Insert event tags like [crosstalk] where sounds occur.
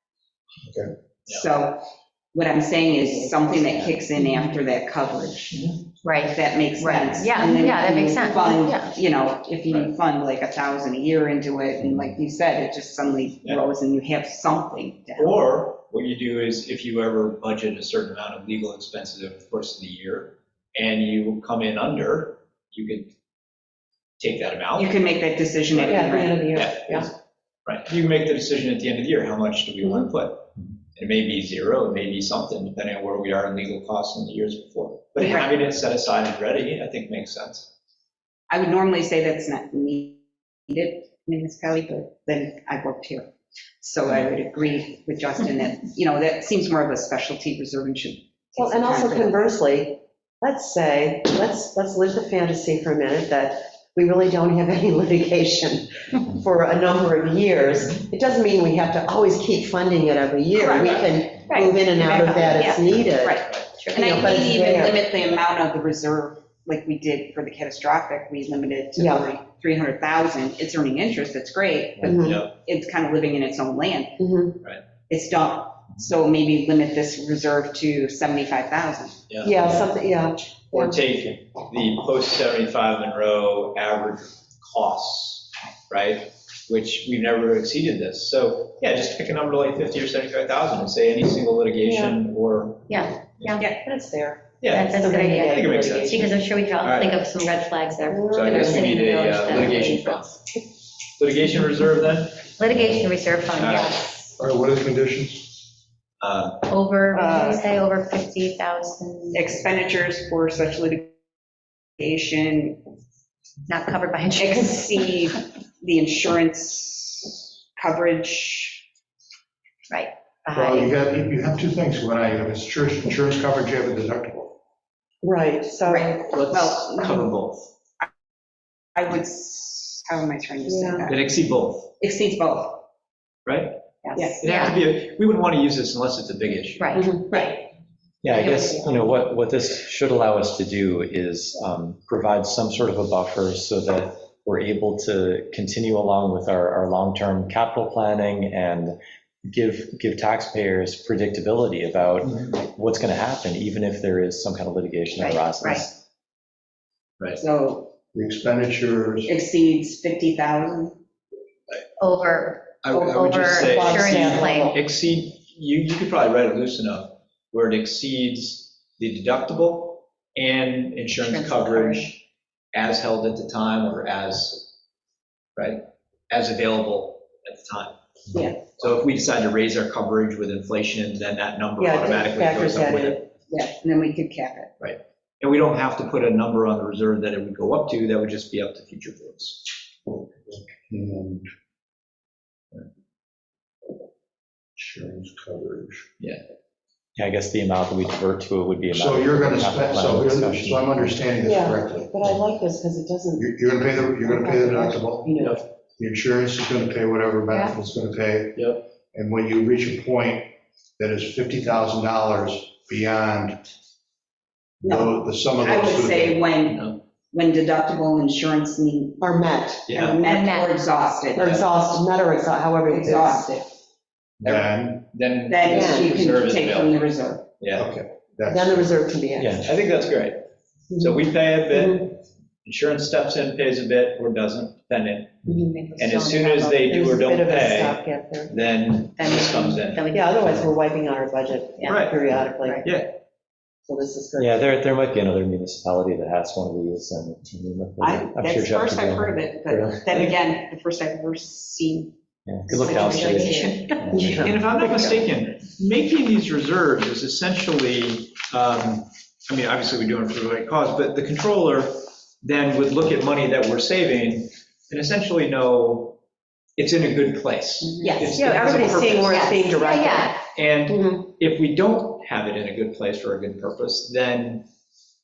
Okay. So what I'm saying is something that kicks in after that coverage, if Right, that makes Right. sense. Yeah, And then yeah, that if you makes sense. fund, Yeah. You know, if you fund like a thousand a year into it, and like you said, it just suddenly Yeah. grows and you have something to help. Or what you do is if you ever budget a certain amount of legal expenses over the course of the year and you come in under, you could take that amount. You can make that decision at Yeah, at the the end. end of the year, Yeah, yeah. Right, you can make the decision at the end of the year, how much do we want Mm-hmm. to put? It may be zero, it may be something, depending on where we are in legal costs in the years before. But Right. having it set aside and ready, I think makes sense. I would normally say that's not needed in this municipality, but then I worked here. So I would agree with Justin that, you know, that seems more of a specialty reserve and should. take Well, some and time also for that. conversely, let's say, let's, let's live the fantasy for a minute that we really don't have any [laughs] litigation for a number of years. It doesn't mean we have to always keep funding it every year. We can move in and out of that as needed. Right. And You I know, but didn't it's even there. limit the amount of the reserve, like we did for the catastrophic, we limited to Yeah. like 300,000. It's earning interest, that's great, but Mhm, Yeah, it's kind of living in its own land. mhm. It's done. So maybe limit this reserve to 75,000. Yeah, something, yeah. Or take the post 75 Monroe average costs, right? Which we've never exceeded this. So, yeah, just pick a number like 50 or 75,000 and say any single litigation or, yeah, But it's there. yeah. that's that's a good I idea. think it makes sense. Because I'm sure we could All all right. think of some red flags there. So I that are guess we sitting in need the a village uh, that- litigation fund. Litigation reserve then? Litigation reserve fund, All right. yes. All right, what are the conditions? Uh, Over, what did Uh, we say, over 50,000, Expenditures for such litigation not covered by insurance. exceed the insurance coverage. Uh, Well, you By- got, you have two things going on. You have insurance, insurance coverage, you have a deductible. Right, so, Right. Well, let's cover both. I would, s- how am I trying to say Yeah. that? It exceed both. Exceeds both. right? Yes, It'd have to yeah, be, a- we wouldn't want to use this unless it's a big issue. right. Right. Yeah, I guess, you know, what, what this should allow us to do is um, provide some sort of a buffer so that we're able to continue along with our, our long-term capital planning and give, give taxpayers predictability about what's going to happen, even if there is some kind of litigation that Right, arises. So The expenditures, exceeds 50,000. Over, I would I would over just say, insurance exceed- claim, exceed, you, you could probably write it loose enough where it exceeds the deductible and insurance Insurance coverage as held at the time or as, right, as available at the time. Yeah. So if we decide to raise our coverage with inflation, then that number yeah, it automatically factors goes up that with it. in. Yeah, and then we could cap it. And we don't have to put a number on the reserve that it would go up to, that would just be up to future votes. and insurance coverage. Yeah, I guess the amount that we divert to it would be. a So matter you're of going to capital spend, so, planning here- discussion. so I'm understanding this Yeah. correctly. But I like this because it doesn't, You're you're going to pay the, you're going to pay the deductible. you know, The insurance is going to pay whatever medical's going to pay. Yep. And when you reach a point that is $50,000 beyond No. the the sum of I those. would two- say when, No. when deductible insurance need are met, Yeah, are met Met. or exhausted. or exhausted, met or exhausted, however it's. Exhausted, Then, then. then you reserve can is take from available. the reserve. Yeah, okay. Then the That's, reserve can be Yeah. accessed. I think that's great. So we pay a bit, Mm-hmm. insurance steps in, pays a bit, or doesn't, depending. And as soon as they do or There's a don't bit of a pay, stopgap there. then then this comes we, in. then we. Yeah, otherwise we're wiping out our budget Yeah. Right. periodically. Right. Yeah. So this is good. Yeah, there, there might be another municipality that has one of these and. I, I'm sure that's the Jeff first could I've go. heard of it, but then again, the first I've ever seen. Yeah, Good look such a downstairs. litigation. Yeah. And if I'm not mistaken, making these reserves is essentially, um, I mean, obviously we're doing it for the right cause, but the controller then would look at money that we're saving and essentially know it's in a good place. Yes. It's- it has a purpose. it's being directed. Yeah, And Mhm. if we don't have it in a good place for a good purpose, then